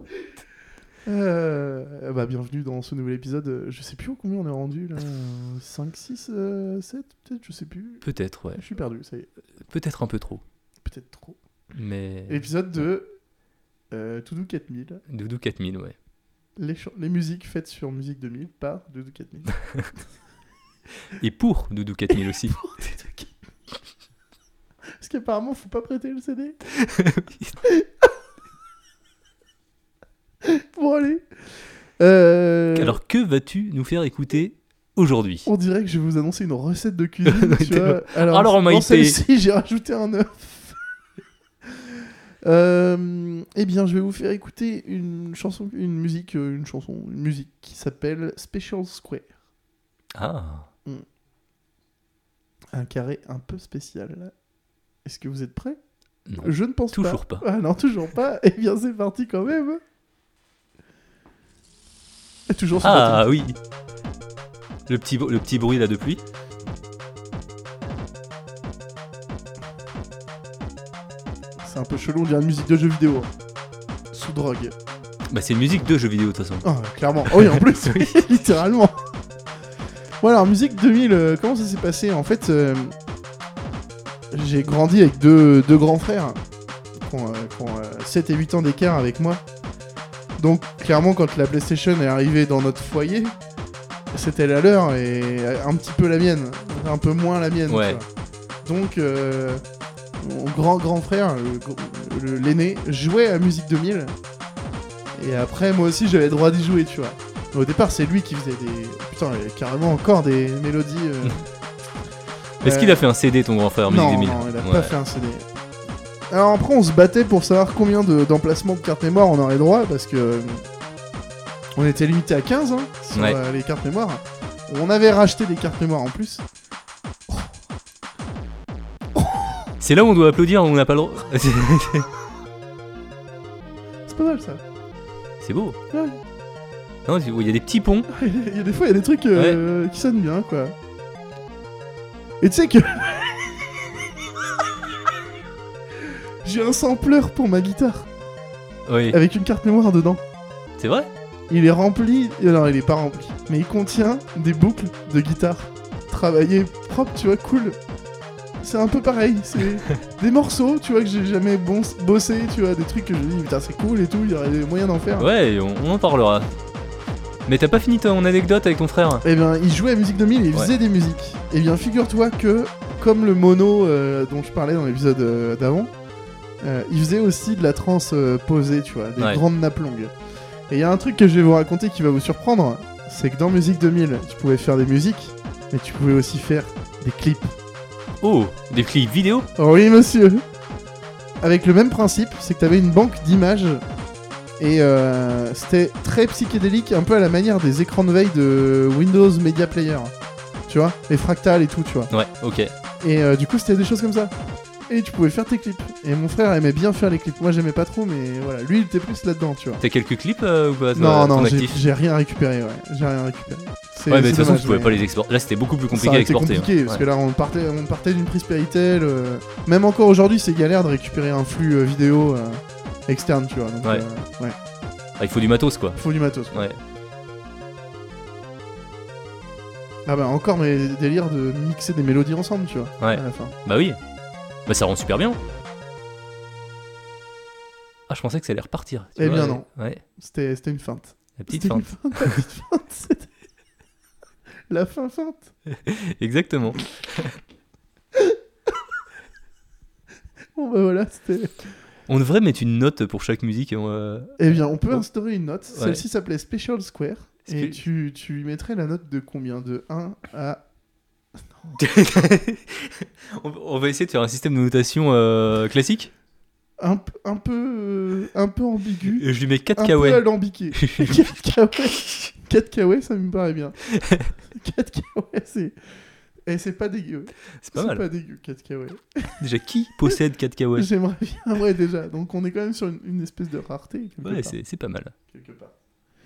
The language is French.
Euh, bah, bienvenue dans ce nouvel épisode. Je sais plus au combien on est rendu là. 5, 6, 7 peut-être, je sais plus. Peut-être, ouais. Je suis perdu, ça y est. Peut-être un peu trop. Peut-être trop. Mais. Épisode de euh, Toudou 4000. Doudou 4000, ouais. Les, chan- les musiques faites sur Musique 2000 par Doudou 4000. Et pour Doudou 4000 aussi. Parce qu'apparemment, faut pas prêter le CD pour aller. Euh, Alors que vas-tu nous faire écouter aujourd'hui On dirait que je vais vous annoncer une recette de cuisine. tu vois. Alors, Alors, on m'a dans été- celle-ci, j'ai rajouté un œuf. Euh, eh bien, je vais vous faire écouter une chanson, une musique, euh, une chanson, une musique qui s'appelle Special Square, Ah, un carré un peu spécial. Est-ce que vous êtes prêts non. Je ne pense pas. Toujours pas. Ah non, toujours pas. Eh bien, c'est parti quand même. Et toujours sur la Ah oui le petit, bru- le petit bruit là de pluie. C'est un peu chelou, on dirait une musique de jeu vidéo. hein. Sous drogue. Bah c'est une musique de jeu vidéo de toute façon. Ah, clairement. Ah oui, en plus, Oui. littéralement. Bon, alors, musique 2000, euh, comment ça s'est passé En fait, euh, j'ai grandi avec deux, deux grands frères qui ont, euh, qui ont, euh, 7 et 8 ans d'écart avec moi. Donc, clairement, quand la PlayStation est arrivée dans notre foyer, c'était la leur et euh, un petit peu la mienne. Un peu moins la mienne. Ouais. tu vois. Donc, euh, mon grand grand frère, le gr- le- l'aîné, jouait à Musique 2000. Et après, moi aussi, j'avais le droit d'y jouer, tu vois. Mais au départ, c'est lui qui faisait des. Putain, il y avait carrément encore des mélodies. euh, Est-ce euh, qu'il a fait un CD ton grand frère Musique non, 2000 non, il a Ouais. pas fait un CD. Alors après, on se battait pour savoir combien de- d'emplacements de, cartes mémoire on aurait droit, parce que euh, on était limité à 15 hein, sur Ouais. euh, les cartes mémoire. On avait racheté des cartes mémoire en plus. C'est là où on doit applaudir, on n'a pas le droit. C'est- C'est pas mal ça. c'est beau. Ouais. Non, tu- il y a des petits ponts. Il y a des fois, il y a des trucs euh, qui sonnent bien, quoi. Et tu sais que. J'ai un sampleur pour ma guitare, Oui. avec une carte mémoire dedans. C'est vrai Il est rempli. euh, Non, il est pas rempli. Mais il contient des boucles de guitare. Travaillées, propres, tu vois, cool. C'est un peu pareil. C'est des morceaux, tu vois, que j'ai jamais bon... bossé, tu vois, des trucs que je me dis, putain, c'est cool et tout, il y aurait des moyens d'en faire. Ouais, on, on en parlera. Mais t'as pas fini ton anecdote avec ton frère Eh bien, il jouait à Musique 2000 et il Hein. Ouais. faisait des musiques. Eh bien, figure-toi que, comme le mono euh, dont je parlais dans l'épisode euh, d'avant, euh, il faisait aussi de la trance euh, posée, tu vois, des Ouais. grandes nappes longues. Et il y a un truc que je vais vous raconter qui va vous surprendre, c'est que dans Musique 2000, tu pouvais faire des musiques, mais tu pouvais aussi faire des clips. Oh, des clips vidéo Oh oui, monsieur Avec le même principe, c'est que t'avais une banque d'images, et euh, c'était très psychédélique, un peu à la manière des écrans de veille de Windows Media Player. Tu vois Les fractales et tout, tu vois. Ouais, ok. Et euh, du coup, c'était des choses comme ça. Et tu pouvais faire tes clips. Et mon frère aimait bien faire les clips. Moi, j'aimais pas trop, mais voilà. Lui, il était plus là-dedans, tu vois. T'as quelques clips euh, ou pas toi, non, à ton non, j'ai actif j'ai rien récupéré, ouais. J'ai rien récupéré. C'est- Ouais, mais c'est de toute façon, dommage, tu pouvais mais- pas les exporter. Là, c'était beaucoup plus compliqué ça à a été exporter. compliqué, hein. parce Ouais. que là on partait, on partait d'une prise Péritel. euh, même encore aujourd'hui, c'est galère de récupérer un flux euh, vidéo euh, externe, tu vois. Donc, Ouais. euh, ouais, Ah, il faut du matos, quoi. faut du matos. quoi. Ouais. Ah bah encore mes délires de mixer des mélodies ensemble, tu vois. Ouais. À la fin. Bah oui. Bah ça rend super bien. Ah, je pensais que ça allait repartir. tu Eh vois. bien, non. Ouais, C'était, c'était une feinte. la petite C'était une fin. feinte, la petite feinte, c'était- La fin feinte. Exactement. Bon bah voilà, c'était. On devrait mettre une note pour chaque musique. euh, Eh bien, on peut Bon. instaurer une note. Ouais. Celle-ci s'appelait Special Square. Et Spé- tu, tu lui mettrais la note de combien De 1 à. on, on va essayer de faire un système de notation euh, classique. Un, p- un peu. euh, Un peu ambigu. Et je lui mets 4 un peu kW. alambiqué. 4 kawais. 4 kawais, ça me paraît bien. 4 kawais, c'est. Et c'est pas dégueu. C'est pas C'est pas, mal. dégueu, 4 kawais. Déjà, qui possède 4 kW J'aimerais bien, ouais, déjà. Donc on est quand même sur une, une espèce de rareté. Quelque Ouais, part. c'est c'est pas mal. Quelque part.